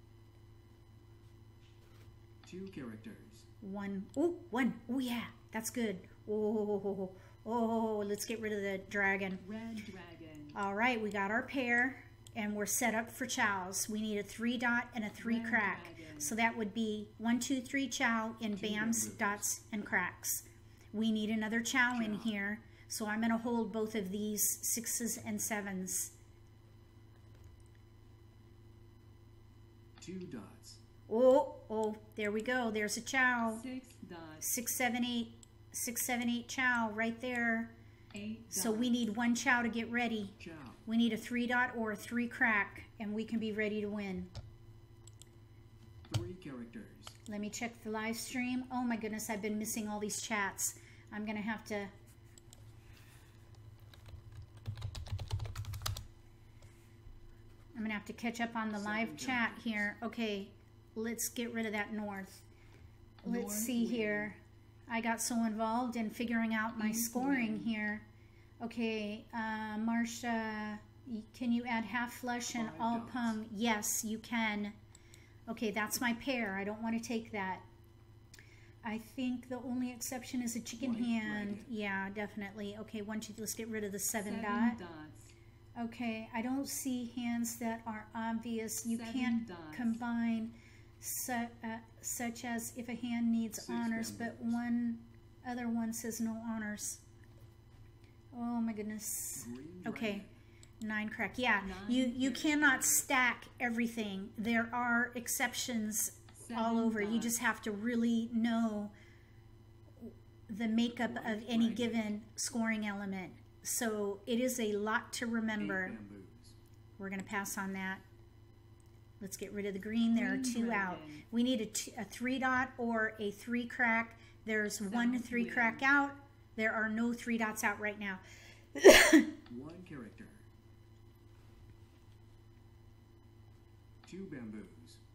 Two characters. One. Oh, one. Oh, yeah. That's good. Oh, oh, let's get rid of the dragon. Red dragon. All right, we got our pair, and we're set up for chows. We need a three dot and a three Red crack. dragon. So that would be one, two, three chow in Two bams, dots, and cracks. We need another chow in here, so I'm going to hold both of these sixes and sevens. Two dots. Oh, oh, there we go. There's a chow. Six dots. Six, seven, eight, six, seven, eight chow right there. Eight. So we need one chow to get ready. Chow. We need a three dot or a three crack, and we can be ready to win. Three characters. Let me check the live stream. Oh my goodness, I've been missing all these chats. I'm gonna have to. I'm gonna have to catch up on the live Seven chat characters. here. Okay, let's get rid of that north. Let's see here. I got so involved in figuring out my scoring here. Okay, uh, Marcia, can you add half flush and Five all dots. pung? Yes, you can. Okay, that's my pair. I don't want to take that. I think the only exception is a chicken White hand. Yeah, definitely. Okay, one, two, let's get rid of the seven, Seven dot. dots. Okay, I don't see hands that are obvious. You Seven can't dots. combine su- uh, such as if a hand needs Six honors, but one other one says no honors. Oh my goodness. Okay. Nine crack. Yeah, Nine you you cannot stack everything. There are exceptions all Seven over. You just have to really know the makeup of any given scoring element. So it is a lot to remember. We're going to pass on that. Let's get rid of the green. There are two out. dragon. We need a, t- a three dot or a three crack. There's one three wind. crack out. There are no three dots out right now. One character. Two bamboos.